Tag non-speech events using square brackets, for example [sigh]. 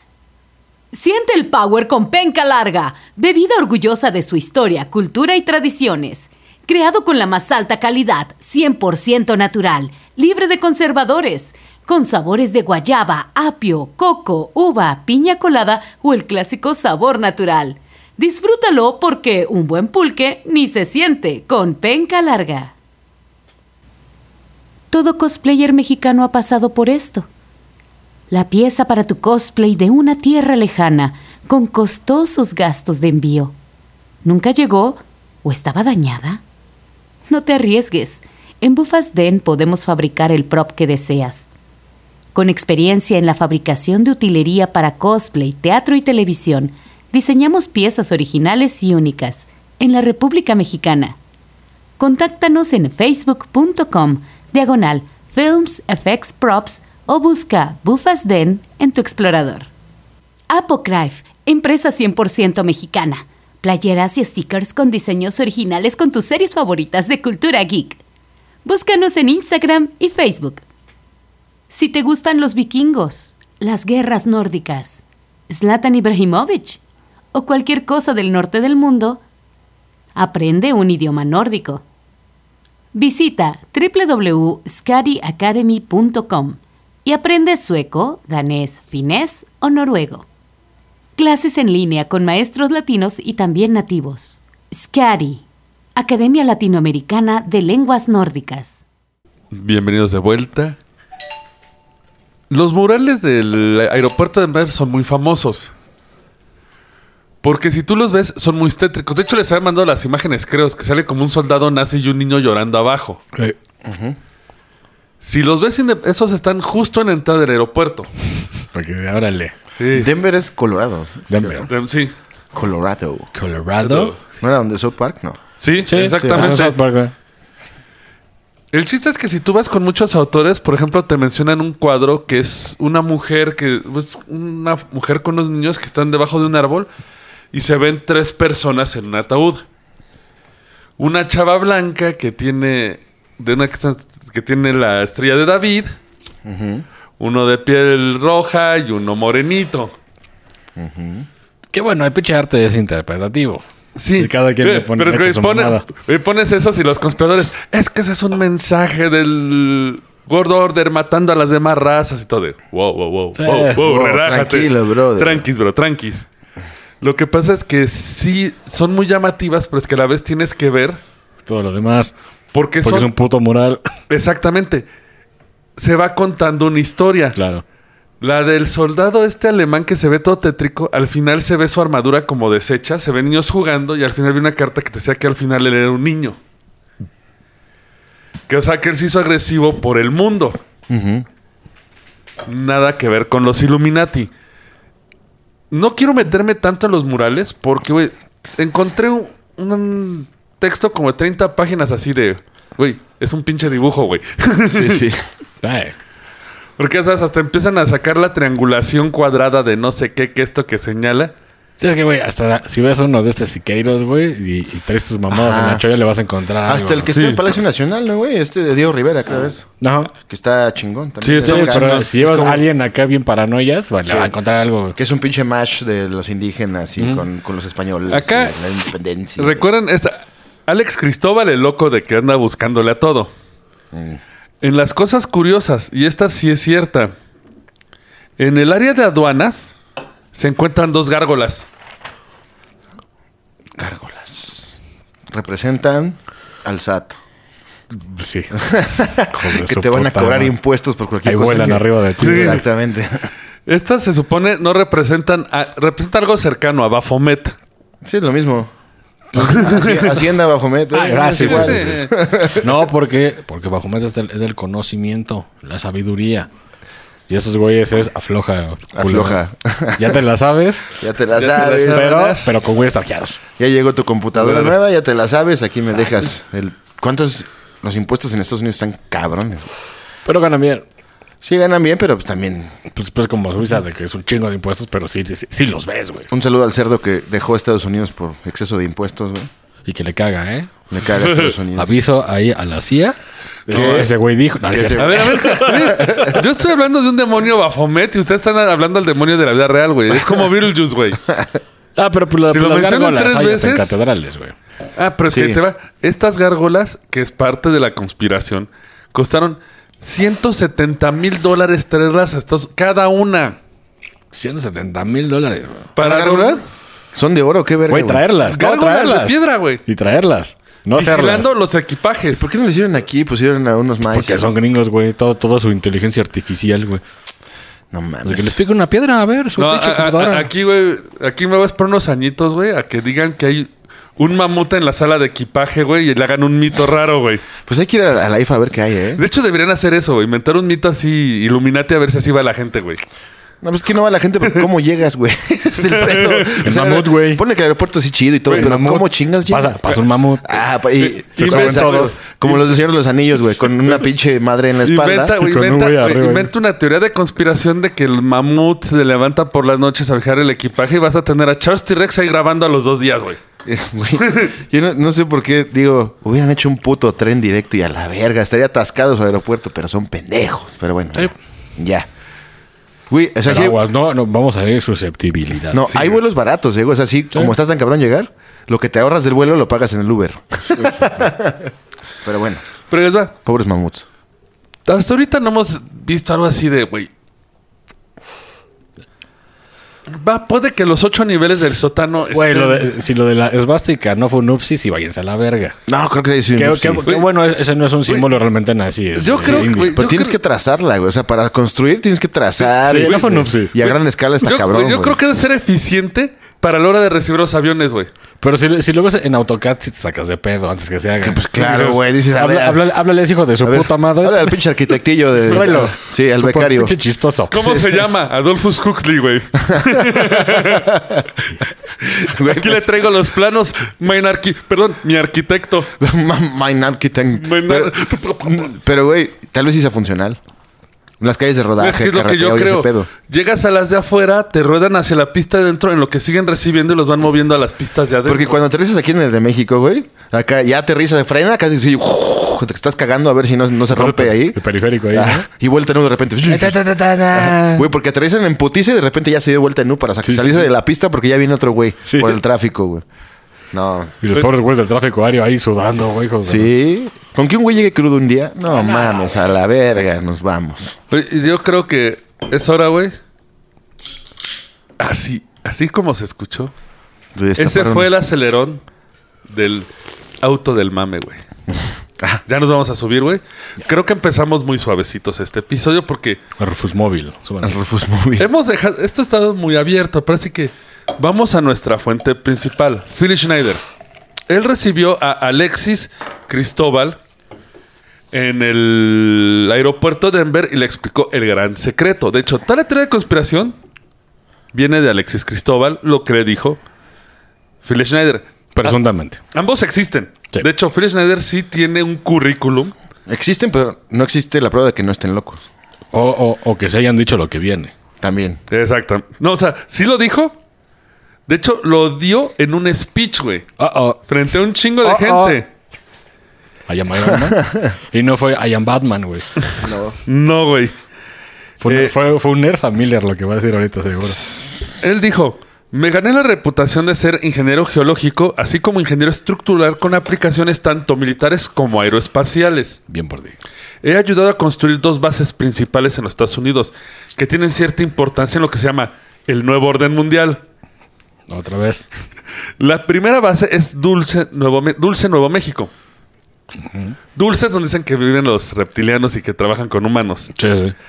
Siente el power con penca larga, bebida orgullosa de su historia, cultura y tradiciones. Creado con la más alta calidad, 100% natural, libre de conservadores, con sabores de guayaba, apio, coco, uva, piña colada o el clásico sabor natural. Disfrútalo porque un buen pulque ni se siente con penca larga. Todo cosplayer mexicano ha pasado por esto. La pieza para tu cosplay de una tierra lejana, con costosos gastos de envío. ¿Nunca llegó o estaba dañada? No te arriesgues. En Bufas Den podemos fabricar el prop que deseas. Con experiencia en la fabricación de utilería para cosplay, teatro y televisión, diseñamos piezas originales y únicas en la República Mexicana. Contáctanos en facebook.com diagonal Films FX Props o busca Bufas Den en tu explorador. Apocryph, empresa 100% mexicana. Playeras y stickers con diseños originales con tus series favoritas de cultura geek. Búscanos en Instagram y Facebook. Si te gustan los vikingos, las guerras nórdicas, Zlatan Ibrahimovic o cualquier cosa del norte del mundo, aprende un idioma nórdico. Visita www.skadiacademy.com y aprende sueco, danés, finés o noruego. Clases en línea con maestros latinos y también nativos. SCADI, Academia Latinoamericana de Lenguas Nórdicas. Bienvenidos de vuelta. Los murales del aeropuerto de Denver son muy famosos. Porque si tú los ves, son muy tétricos. De hecho, les han mandado las imágenes, creo, que sale como un soldado nazi y un niño llorando abajo. Si los ves, inde- esos están justo en la entrada del aeropuerto. Porque órale. Denver es Colorado. Denver. Eh, Sí, Colorado. Colorado. ¿No era donde South Park? No. sí, Sí, exactamente. sí, South Park, güey. El chiste es que si tú vas con muchos autores, por ejemplo, te mencionan un cuadro que es una mujer que es una mujer con unos niños que están debajo de un árbol y se ven tres personas en un ataúd. Una chava blanca que tiene de una que, está- que tiene la estrella de David, uno de piel roja y uno morenito. Qué bueno, el pinche arte es interpretativo. Sí, Y cada quien Eh, le pone- pero le güey, echa su pone- mamada. güey, pones esos y los conspiradores. Es que ese es un mensaje del World Order matando a las demás razas y todo. de, Wow, wow, wow. Sí. wow, wow, Wow, relájate. tranquilo, brother. Tranquis, bro, tranquis. Lo que pasa es que sí son muy llamativas, pero es que a la vez tienes que ver Todo lo demás. porque, Porque son. es un puto mural. [laughs] Exactamente. Se va contando una historia. Claro. La del soldado este alemán que se ve todo tétrico, al final se ve su armadura como deshecha, se ven niños jugando y al final vi una carta que te decía que al final él era un niño. Que o sea que él se hizo agresivo por el mundo. Nada que ver con los Illuminati. No quiero meterme tanto en los murales porque, güey, encontré un, un texto como de 30 páginas así de, güey, es un pinche dibujo, güey. Sí, sí. Ay, Porque ya sabes, hasta empiezan a sacar la triangulación cuadrada de no sé qué, que esto que señala. Sí, es que, güey, hasta si ves uno de estos siqueiros, güey, y, y traes tus mamadas Ajá. en la cholla, le vas a encontrar. Hasta algo, el que ¿no? está en Palacio Nacional, ¿no, güey? Este de Diego Rivera, Ah. creo es. No, Que está chingón también. Sí, está sí, muy acá, pero ¿no? si Es llevas como a alguien acá bien paranoias, vale, Sí. le va a encontrar algo. güey. Que es un pinche match de los indígenas y con, con los españoles. Acá- y La independencia. Recuerdan, es Alex Cristóbal, el loco de que anda buscándole a todo. En las cosas curiosas, y esta sí es cierta. En el área de aduanas se encuentran dos gárgolas. Gárgolas. Representan al SAT. [laughs] Sí. Hijos de Que su te van a puta cobrar madre. impuestos por cualquier Ahí cosa. vuelan que- arriba de ti. Sí. Exactamente. [laughs] Estas se supone no representan, a- representa algo cercano a Bafomet. Sí, es lo mismo. [laughs] Haci- Hacienda bajo meta. Ah, gracias. Igual. Sí, sí, sí. No, porque, porque bajo meta es del, es del conocimiento, la sabiduría. Y esos güeyes es afloja. culo. Afloja. Ya te la sabes, Ya te la te la [laughs] sabes. sabes. pero, pero con güeyes tarjeados. Ya llegó tu computadora Órale. nueva, ya te la sabes. Aquí me dejas. El... ¿Cuántos? Los impuestos en Estados Unidos están cabrones. güey. Pero ganan bien. Sí ganan bien, pero pues también... Pues, pues como Suiza, de que es un chingo de impuestos, pero sí, sí, sí los ves, güey. Un saludo al cerdo que dejó a Estados Unidos por exceso de impuestos, güey. Y que le caga, ¿eh? Me caga Estados Unidos. Aviso ahí a la CIA. ¿Qué? Ese güey dijo. No, Que es se- cierto. A ver, a ver. miren, Yo estoy hablando de un demonio Bafomet y ustedes están hablando al demonio de la vida real, güey. Es como Beetlejuice, güey. Ah, pero pues, la- Si pues lo las mencionan gárgolas tres hay hasta en veces- catedrales, güey. Ah, pero es que Sí. ahí te va. Estas gárgolas, que es parte de la conspiración, costaron 170 mil dólares tres razas. Estos- cada una. 170 mil dólares, güey. [laughs] ¿Para gárgola? ¿Son de oro? ¿Qué verga, Güey, traerlas. No, Gárgolas de traerlas. piedra, güey. Y traerlas. No hacerlas. Vigilando los equipajes. ¿Por qué no lo hicieron aquí? Pusieron a unos maíz. Porque son gringos, güey. Todo, toda su inteligencia artificial, güey. No El que mames. les pica una piedra, a ver, su No, pinche a- a- computadora. a- aquí, güey, aquí me vas por unos añitos, güey, a que digan que hay un mamut en la sala de equipaje, güey, y le hagan un mito raro, güey. Pues hay que ir a la, a la IFA a ver qué hay, ¿eh? De hecho, deberían hacer eso, güey. Inventar un mito así, iluminate a ver si así va la gente, güey. No, pues es que no va la gente, porque ¿cómo llegas, güey? [laughs] es el pedo. El mamut, güey. Pone que el aeropuerto sí chido y todo, Güey, pero mamut. ¿cómo chingas llegas? Pasa, pasa un mamut. Ah, pa- y, Se y suben pensa, todos. güey, Como los de Señor de los Anillos, güey, con una pinche madre en la espalda. Inventa, güey, Y con un inventa- güey güey, arriba, inventa una teoría de conspiración de que el mamut se levanta por las noches a viajar el equipaje y vas a tener a Charles T-Rex ahí grabando a los dos días, güey. [laughs] Güey, yo no, no sé por qué, digo, hubieran hecho un puto tren directo y a la verga, estaría atascado su aeropuerto, pero son pendejos. Pero bueno, Sí. ya. Güey, o sea, Pero sí- aguas, no, no, vamos a ver susceptibilidad. no, ah, hay vuelos baratos, eh, güey. O sea, sí, como está tan cabrón llegar, lo que te ahorras del vuelo lo pagas en el [laughs] Uber. pero bueno, Pero les va. pobres mamuts. Hasta ahorita no hemos visto algo así de, güey. Va, puede que los ocho niveles del sótano. Güey, estén- lo de- este, si lo de la esvástica no fue un upsis, y váyanse a la verga. No, creo que sí. Qué, no, sí. qué- qué bueno, e-, ese no es un símbolo realmente nazi. es- Yo es creo que, indie. güey, Pero yo tienes creo- que trazarla, güey. O sea, para construir tienes que trazar. Sí, y, no fue nupsi. y a gran escala está yo, cabrón. güey, yo güey. creo que debe ser eficiente para la hora de recibir los aviones, güey. Pero si, si lo ves en AutoCAD, si te sacas de pedo antes que se haga. pues claro, güey, dices, a "Habla- ver, a- háblale, háblale, hijo de su A ver, puta madre. háblale al pinche arquitectillo de. Tráelo. Sí, al Su becario. Pinche chistoso. ¿Cómo se llama? Adolphus Huxley, güey. Güey, [laughs] Aquí le traigo los planos. Main arqui- Perdón, mi arquitecto. [laughs] Mine Architect. Mine Pero- Pero, güey, tal vez sí sea funcional. Las calles de rodaje, Es que es lo que carretera, yo y ese creo. pedo. Llegas a las de afuera, te ruedan hacia la pista de dentro, en lo que siguen recibiendo y los van moviendo a las pistas de adentro. Porque cuando aterrizas aquí en el de México, güey, acá ya aterriza de frena, acá dices, "Ujú", [laughs] te estás cagando a ver si no, no se rompe ahí. El periférico ahí. Ah, y vuelta en U de repente. Ajá. Güey, porque aterrizan en putiza y de repente ya se dio vuelta en U para sac- Sí, sí, salirse sí. de la pista porque ya viene otro güey Sí. por el tráfico, güey. No. Y los pobres güeyes del tráfico aéreo ahí sudando, güey. hijos de- Sí. ¿Con que un güey llegue crudo un día? No, mames, a la verga, nos vamos. Oye, Yo creo que es hora, güey. Así, así como se escuchó. Ese Destaparon- fue el acelerón del auto del mame, [laughs] güey. Ah. Ya nos vamos a subir, güey. Creo que empezamos muy suavecitos este episodio porque El Rufus Móvil. súbanle. El Rufus [laughs] Movie. hemos dejado. Esto ha estado muy abierto, pero así que vamos a nuestra fuente principal, Phil Schneider. Él recibió a Alexis Cristóbal en el aeropuerto de Denver y le explicó el gran secreto. De hecho, tal teoría de conspiración viene de Alexis Cristóbal, lo que le dijo Phil Schneider. Presuntamente. Ambos existen. Sí. De hecho, Phil Schneider sí tiene un currículum. Existen, pero no existe la prueba de que no estén locos. O, o- o que se hayan dicho lo que viene. También. Exacto. No, o sea, sí lo dijo. De hecho, lo dio en un speech, güey. Ah, ah, Frente a un chingo de Oh, oh. gente. I am [laughs] Iron Man. y no fue I am Batman, güey. No, güey. Fue, Eh. fue, fue un Ersa Miller lo que va a decir ahorita, seguro. Él dijo, me gané la reputación de ser ingeniero geológico, así como ingeniero estructural con aplicaciones tanto militares como aeroespaciales. Bien por ti. He ayudado a construir dos bases principales en los Estados Unidos, que tienen cierta importancia en lo que se llama el nuevo orden mundial. Otra vez. La primera base es Dulce Nuevo, Me- Dulce Nuevo México. Dulce es donde dicen que viven los reptilianos y que trabajan con humanos. Sí, sí.